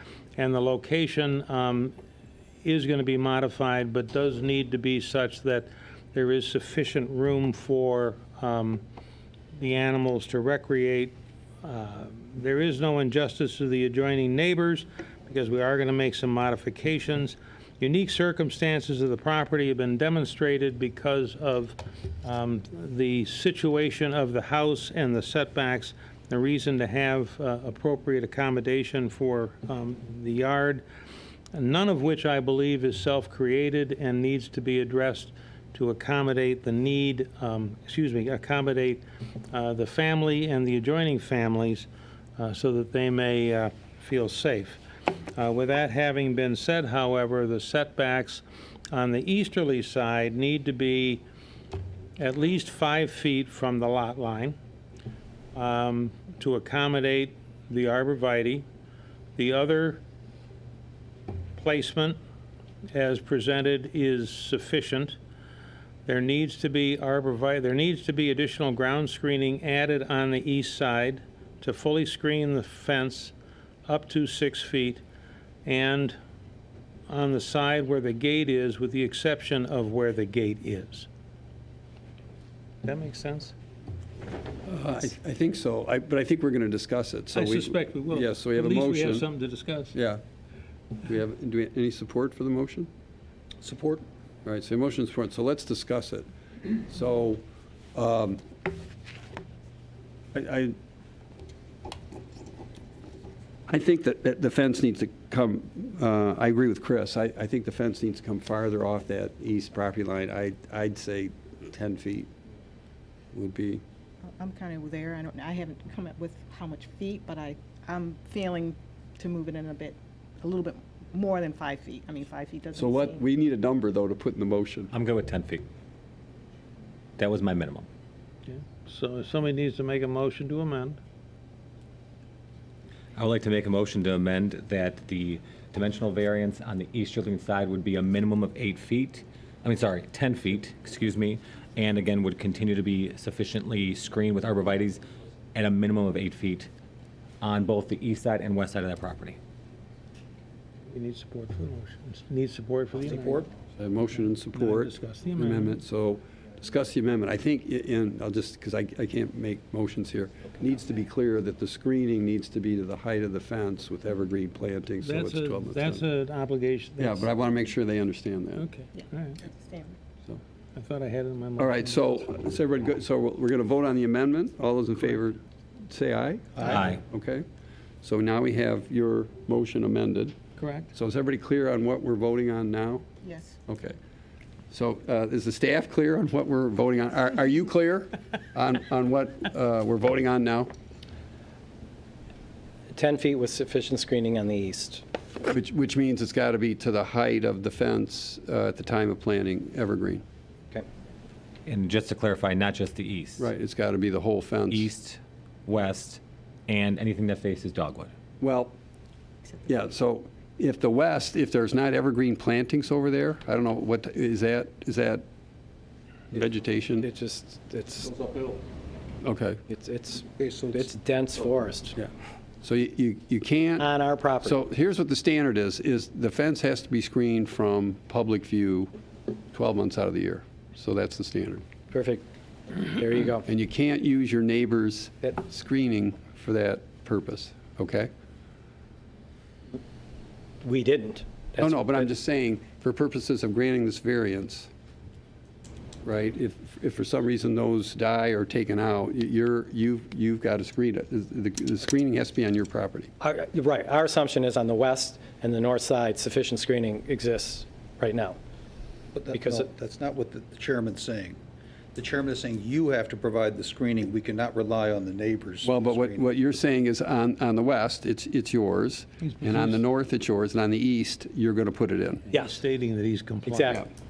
and the location um, is going to be modified, but does need to be such that there is sufficient room for um, the animals to recreate there is no injustice to the adjoining neighbors because we are going to make some modifications. Unique circumstances of the property have been demonstrated because of um, the situation of the house and the setbacks, the reason to have uh, appropriate accommodation for um, the yard, none of which I believe is self-created and needs to be addressed to accommodate the need, um, excuse me, accommodate uh, the family and the adjoining families uh, so that they may uh, feel safe. Uh, With that having been said, however, the setbacks on the easterly side need to be at least five feet from the lot line um, to accommodate the arborvitae. The other placement, as presented, is sufficient. There needs to be arborvitae, there needs to be additional ground screening added on the east side to fully screen the fence up to six feet and on the side where the gate is, with the exception of where the gate is. That makes sense? I I think so, I- but I think we're going to discuss it, so. I suspect we will. Yes, so we have a At least we have motion. something to discuss. Yeah. Do we have, do we, any support for the motion? Support? All right, so motion support, so let's discuss it. So, um, I, I, I think that, that the fence needs to come, uh, I agree with Chris, I, I think the fence needs to come farther off that east property line. I, I'd say 10 feet would be, I'm kind of there, I don't, I haven't come up with how much feet, but I, I'm feeling to move it in a bit, a little bit more than five feet. I mean, five feet doesn't so what, seem, we need a number, though, to put in the motion. I'm good with 10 feet. That was my minimum. Yeah. So if somebody needs to make a motion to amend, I would like to make a motion to amend that the dimensional variance on the easterly side would be a minimum of eight feet, I mean, sorry, 10 feet, excuse me, and again, would continue to be sufficiently screened with arborvitae's at a minimum of eight feet on both the east side and west side of that property. we need support for the motion, need support for the amendment. A motion and support. discuss the amendment. So discuss the amendment. I think, i- in I'll just, because I, I can't make motions here, needs to be clear that the screening needs to be to the height of the fence with evergreen planting, so it's That's a, 12 to that's 10. an obligation. Yeah, but I want to make sure they understand that. Okay, all right. Stand. so. I thought I had it in my mind. All right, so, is everybody good? So we're going to vote on the amendment. All those in favor, say aye. Aye. Okay. So now we have your motion amended. Correct? So is everybody clear on what we're voting on now? yes. Okay. So uh, is the staff clear on what we're voting on? Are are you clear on on what uh, we're voting on now? 10 feet with sufficient screening on the east. Which which means it's got to be to the height of the fence uh, at the time of planting evergreen. Okay. And just to clarify, not just the east. Right, it's got to be the whole fence. East, west, and anything that faces dogwood. Well, yeah, so if the west, if there's not evergreen plantings over there, I don't know, what, is that, is that vegetation? It just, it's, Okay, it's, it's, it's dense Oh. forest yeah. So you- you you can't. on our property. So here's what the standard is, is the fence has to be screened from public view 12 months out of the year. So that's the standard. Perfect. There you go. And you can't use your neighbor's That- screening for that purpose, okay? We didn't. No, That's- no, but I'm just saying, for purposes of granting this variance, right, if, if for some reason those die or taken out, y- you're, you've, you've got to screen it. The the screening has to be on your property. our- Right, our assumption is on the west and the north side, sufficient screening exists right now. But that- Because no, it- that's not what the the chairman's saying. The chairman is saying you have to provide the screening. We cannot rely on the neighbors. Well, but what, screening. what you're saying is on, on the west, it's, it's yours, and on the north, it's yours, and on the east, you're going to put it in. Yeah. Stating that he's compliant. Exactly.